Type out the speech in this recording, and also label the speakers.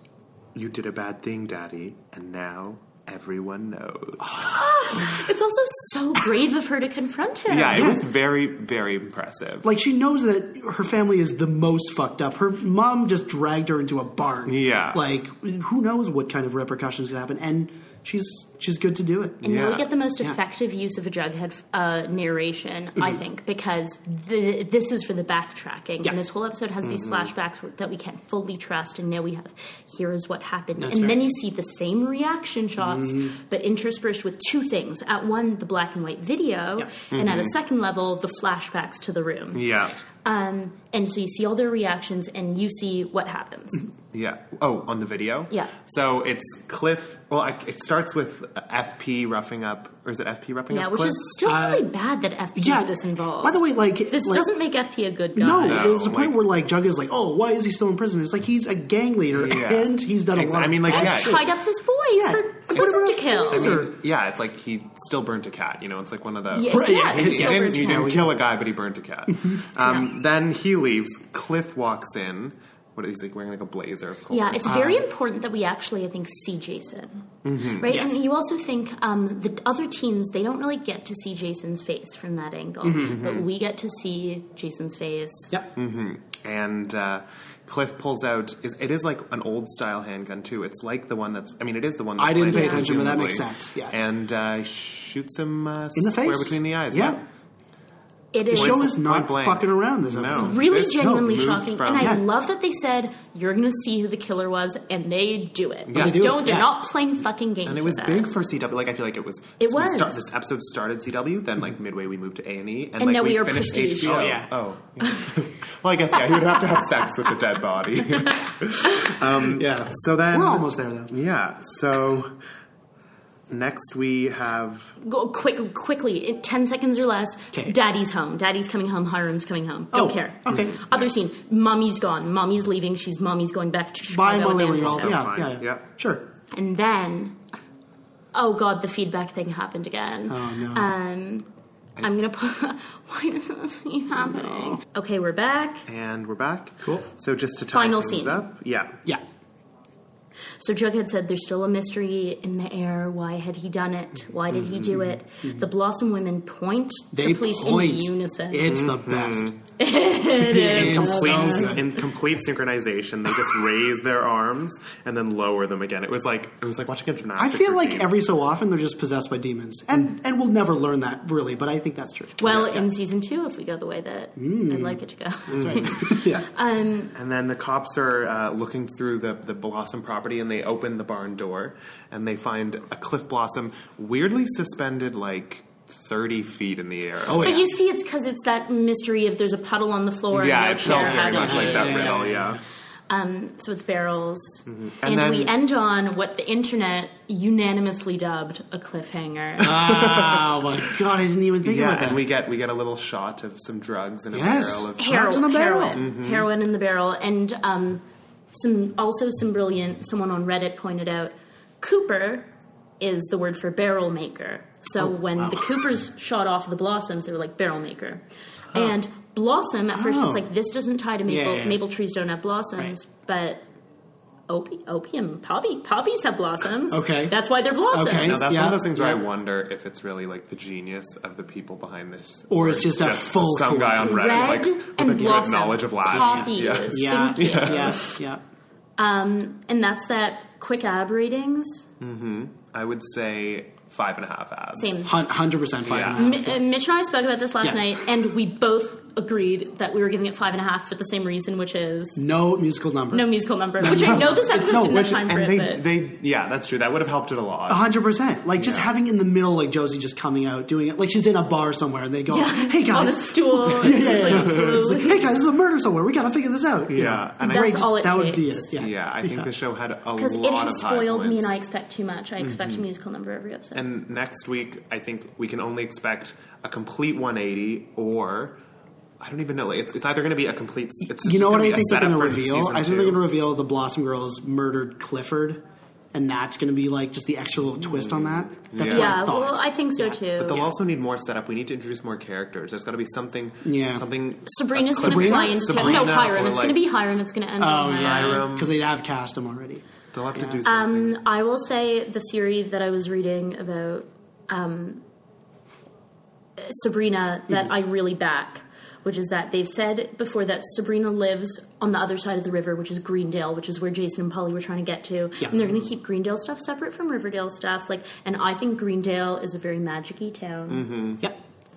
Speaker 1: You did a bad thing, Daddy, and now everyone
Speaker 2: Oh,
Speaker 1: knows.
Speaker 3: It's also so brave of her to confront him.
Speaker 1: Yeah,
Speaker 2: Yeah.
Speaker 1: it was very, very impressive.
Speaker 2: Like she knows that her family is the most fucked up. Her mom just dragged her into a barn.
Speaker 1: Yeah.
Speaker 2: Like who knows what kind of repercussions could happen, and she's she's good to do it.
Speaker 3: And now we
Speaker 1: Yeah.
Speaker 3: get the most effective use of a Jughead uh, narration, I think, because the, this is for the backtracking.
Speaker 2: Mm-hmm. Yeah. Mm-hmm.
Speaker 3: And this whole episode has these flashbacks where, that we can't fully trust and know we have. Here is what happened.
Speaker 2: That's
Speaker 3: and
Speaker 2: right.
Speaker 3: then
Speaker 2: Mm-hmm.
Speaker 3: you see the same reaction shots, but interspersed with two things. At one, the black and white video,
Speaker 2: Yeah. Mm-hmm.
Speaker 3: and at a second level, the flashbacks to the room.
Speaker 1: Yeah.
Speaker 3: Um, and so you see all their reactions and you see what happens.
Speaker 1: Yeah. Oh, on the video?
Speaker 3: Yeah.
Speaker 1: So it's Cliff. Well, I, it starts with FP roughing up, or is it FP roughing
Speaker 3: Yeah,
Speaker 1: up?
Speaker 3: which
Speaker 1: Cliff?
Speaker 3: is still really bad that FP
Speaker 2: uh, Yeah,
Speaker 3: is this involved.
Speaker 2: By the way, like
Speaker 3: this
Speaker 2: like,
Speaker 3: doesn't make FP a good guy.
Speaker 2: No,
Speaker 1: No,
Speaker 2: there's a point
Speaker 1: like-
Speaker 2: where like Jughead's like, "Oh, why is he still in prison?" It's like he's a gang leader
Speaker 1: Yeah.
Speaker 2: and he's done a
Speaker 1: Ex-
Speaker 2: lot.
Speaker 1: I mean, like,
Speaker 2: of bad
Speaker 1: yeah.
Speaker 2: shit.
Speaker 3: tied up this boy
Speaker 2: Yeah.
Speaker 3: for
Speaker 2: Put him in
Speaker 3: Clifford to
Speaker 2: a
Speaker 3: kill.
Speaker 2: freezer.
Speaker 1: Yeah, it's like he still burnt a cat. You know, it's like one of those.
Speaker 3: Yes,
Speaker 2: Right,
Speaker 3: yeah,
Speaker 2: yeah,
Speaker 3: it's
Speaker 2: yeah.
Speaker 3: still burnt
Speaker 1: You didn't, you
Speaker 3: cat.
Speaker 1: didn't kill a guy, but he burnt a cat. um, Then he leaves. Cliff walks in. What is he wearing? Like a blazer. Of course.
Speaker 3: Yeah, it's very
Speaker 1: uh,
Speaker 3: important that we actually, I think, see Jason,
Speaker 1: Mm-hmm.
Speaker 3: right?
Speaker 2: Yes.
Speaker 3: And you also think um, the other teens they don't really get to see Jason's face from that angle,
Speaker 1: Mm-hmm,
Speaker 3: but we get to see Jason's face.
Speaker 2: Yep.
Speaker 1: and uh, Cliff pulls out. Is it is like an old style handgun too? It's like the one that's. I mean, it is the one. That's
Speaker 2: I didn't pay
Speaker 1: planted,
Speaker 2: attention, but that makes
Speaker 1: presumably.
Speaker 2: sense, yeah.
Speaker 1: and uh, shoots him uh,
Speaker 2: In the face,
Speaker 1: square between the eyes.
Speaker 2: Yeah,
Speaker 3: It is
Speaker 2: the show
Speaker 1: Point
Speaker 2: is not
Speaker 1: blank.
Speaker 2: fucking around. This
Speaker 1: No.
Speaker 2: episode.
Speaker 3: really
Speaker 1: This-
Speaker 3: genuinely
Speaker 1: no, moved
Speaker 3: shocking,
Speaker 1: from-
Speaker 3: and I
Speaker 2: Yeah.
Speaker 3: love that they said you're going to see who the killer was, and they do it.
Speaker 1: they do
Speaker 3: don't
Speaker 2: it,
Speaker 3: they're
Speaker 2: yeah.
Speaker 3: not playing fucking games.
Speaker 1: And it
Speaker 3: with
Speaker 1: was big
Speaker 3: us.
Speaker 1: for CW. Like I feel like it was.
Speaker 3: It
Speaker 1: so we
Speaker 3: was.
Speaker 1: start- this episode started CW. Then like midway we moved to A and E,
Speaker 3: And
Speaker 1: like
Speaker 3: now we are
Speaker 1: finished
Speaker 3: Prestige.
Speaker 1: HBO.
Speaker 2: Oh, yeah.
Speaker 1: Oh. well, I guess yeah. You would have to have sex with the dead body.
Speaker 2: Yeah.
Speaker 1: so then
Speaker 2: We're almost there though.
Speaker 1: Yeah. So next we have
Speaker 3: Go quick, quickly, in ten seconds or less.
Speaker 2: 'Kay.
Speaker 3: Daddy's home. Daddy's coming home. Hiram's coming home. Don't
Speaker 2: Oh,
Speaker 3: care.
Speaker 2: okay.
Speaker 3: Other scene. Mommy's gone. Mommy's leaving. She's mommy's going back to
Speaker 2: Bye,
Speaker 3: Chicago.
Speaker 2: Molly.
Speaker 3: with
Speaker 2: Ringwald.
Speaker 3: Andrew's house.
Speaker 2: Yeah,
Speaker 1: fine.
Speaker 2: yeah, yeah,
Speaker 1: Yeah.
Speaker 2: Sure.
Speaker 3: And then, oh god, the feedback thing happened again.
Speaker 2: Oh, no.
Speaker 3: Um, I'm gonna put. Why does this keep happening? Okay, we're back.
Speaker 1: and we're back.
Speaker 2: Cool.
Speaker 1: So just to tie
Speaker 3: Final
Speaker 1: things
Speaker 3: scene.
Speaker 1: up. Yeah.
Speaker 2: Yeah.
Speaker 3: So Jughead said there's still a mystery in the air. Why had he done it? Why did he do it? The Blossom women point
Speaker 2: Mm-hmm. They
Speaker 3: the police
Speaker 2: point.
Speaker 3: in unison.
Speaker 2: It's the
Speaker 1: Mm-hmm.
Speaker 2: best.
Speaker 3: It is.
Speaker 2: It's so
Speaker 1: Complete-
Speaker 2: good.
Speaker 1: in complete synchronization, they just raise their arms and then lower them again. It was like it was like watching a
Speaker 2: I
Speaker 1: gymnastics.
Speaker 2: feel like
Speaker 1: routine.
Speaker 2: every so often they're just possessed by demons, and and we'll never learn that really. But I think that's true.
Speaker 3: Well, in season two, if we go the way that
Speaker 1: Mm.
Speaker 3: I'd like it to go.
Speaker 2: yeah.
Speaker 3: uh,
Speaker 1: And then the cops are uh, looking through the, the Blossom property and they open the barn door and they find a Cliff Blossom weirdly suspended like 30 feet in the air.
Speaker 2: oh
Speaker 3: But
Speaker 2: yeah.
Speaker 3: you see, it's because it's that mystery of there's a puddle on the floor and
Speaker 1: yeah,
Speaker 3: no
Speaker 1: it
Speaker 3: chair.
Speaker 1: felt
Speaker 3: how
Speaker 1: very
Speaker 3: do
Speaker 1: much like
Speaker 3: we-
Speaker 1: that
Speaker 2: yeah,
Speaker 1: riddle,
Speaker 2: yeah.
Speaker 1: yeah.
Speaker 3: Um, so it's barrels, and,
Speaker 1: And then-
Speaker 3: we end on what the internet unanimously dubbed a cliffhanger.
Speaker 2: Ah, my god! I didn't even think
Speaker 1: Yeah,
Speaker 2: about that.
Speaker 1: and we get we get a little shot of some drugs and a
Speaker 2: Yes.
Speaker 1: barrel of
Speaker 2: Drugs in a
Speaker 3: heroin,
Speaker 2: barrel. Mm-hmm.
Speaker 3: heroin, heroin in the barrel, and um, some also some brilliant. Someone on Reddit pointed out Cooper is the word for barrel maker. So
Speaker 2: Oh,
Speaker 3: when the Coopers shot off the blossoms, they were like barrel maker, and blossom. At first,
Speaker 2: Oh.
Speaker 3: it's like this doesn't tie to maple.
Speaker 2: Yeah, yeah, yeah.
Speaker 3: Maple trees don't have blossoms, but. Opi- opium, poppy, poppies have blossoms.
Speaker 2: Okay.
Speaker 3: that's why they're blossoms.
Speaker 2: Okay.
Speaker 1: Now that's one
Speaker 2: Yeah.
Speaker 1: of those things where I
Speaker 2: Yeah.
Speaker 1: wonder if it's really like the genius of the people behind this,
Speaker 2: Or it's just a full
Speaker 1: some guy on Reddit,
Speaker 2: coincidence.
Speaker 3: Red
Speaker 1: like with
Speaker 3: and
Speaker 1: a good
Speaker 3: blossom
Speaker 1: knowledge of Latin.
Speaker 3: poppies.
Speaker 1: Yeah.
Speaker 2: yeah,
Speaker 3: Thank you.
Speaker 2: yeah, yes, yeah.
Speaker 3: And that's that. Quick ab ratings.
Speaker 1: I would say five and a half abs.
Speaker 3: Same.
Speaker 2: Hun- Hundred percent five.
Speaker 1: Yeah.
Speaker 2: and a half.
Speaker 3: Mi- uh, Mitch and I spoke about this last
Speaker 2: Yes.
Speaker 3: night, and we both agreed that we were giving it five and a half for the same reason, which is
Speaker 2: No musical number.
Speaker 3: no musical number, which I know this
Speaker 2: It's
Speaker 3: episode
Speaker 2: no,
Speaker 3: didn't have
Speaker 2: which-
Speaker 3: time for
Speaker 1: and
Speaker 3: it,
Speaker 1: they,
Speaker 3: but
Speaker 1: they, yeah, that's true. That would have helped it a lot.
Speaker 2: hundred percent. Like just
Speaker 1: Yeah.
Speaker 2: having in the middle, like Josie just coming out doing it. Like she's in a bar somewhere, and they go,
Speaker 3: yeah,
Speaker 2: "Hey
Speaker 3: on a
Speaker 2: guys,
Speaker 3: stool, and just, like,
Speaker 2: It's like,
Speaker 3: slowly-
Speaker 2: hey guys, there's a murder somewhere. We gotta figure this out." You
Speaker 1: Yeah,
Speaker 2: know?
Speaker 1: and I
Speaker 3: That's
Speaker 2: Great,
Speaker 3: all it
Speaker 2: that would be it.
Speaker 3: takes.
Speaker 2: Yeah,
Speaker 1: yeah, I think the show had a lot
Speaker 3: because it
Speaker 1: of
Speaker 3: has
Speaker 1: high
Speaker 3: spoiled me,
Speaker 1: points.
Speaker 3: and I expect too much. I expect
Speaker 2: Mm-hmm.
Speaker 3: a musical number every episode.
Speaker 1: And next week, I think we can only expect a complete 180, or I don't even know. Like, it's, it's either going to be a complete. It's
Speaker 2: You know what I
Speaker 1: gonna be a
Speaker 2: think they're
Speaker 1: setup
Speaker 2: gonna
Speaker 1: for
Speaker 2: reveal?
Speaker 1: season
Speaker 2: I think they're
Speaker 1: two.
Speaker 2: gonna reveal the Blossom Girls murdered Clifford, and that's gonna be like just the extra little twist on that. That's
Speaker 1: Yeah.
Speaker 2: what I
Speaker 3: yeah,
Speaker 2: thought.
Speaker 3: well, I think so too.
Speaker 1: But they'll
Speaker 3: Yeah.
Speaker 1: also need more setup. We need to introduce more characters. There's got to be something.
Speaker 2: Yeah.
Speaker 1: Something.
Speaker 3: Sabrina's
Speaker 1: a
Speaker 3: going to
Speaker 2: Uh, Sabrina?
Speaker 3: fly into town.
Speaker 1: Sabrina
Speaker 3: No, Hiram.
Speaker 1: or
Speaker 3: It's
Speaker 1: like-
Speaker 3: going to be Hiram. It's going to end on
Speaker 2: oh
Speaker 3: Hiram.
Speaker 2: yeah,
Speaker 1: Hiram.
Speaker 2: because they'd have cast them already.
Speaker 1: They'll have to do something.
Speaker 3: Um, I will say the theory that I was reading about um, Sabrina that I really back, which is that they've said before that Sabrina lives on the other side of the river, which is Greendale, which is where Jason and Polly were trying to get to,
Speaker 2: Yeah.
Speaker 3: and they're going to keep Greendale stuff separate from Riverdale stuff. Like, and I think Greendale is a very magic-y town,
Speaker 2: Yep.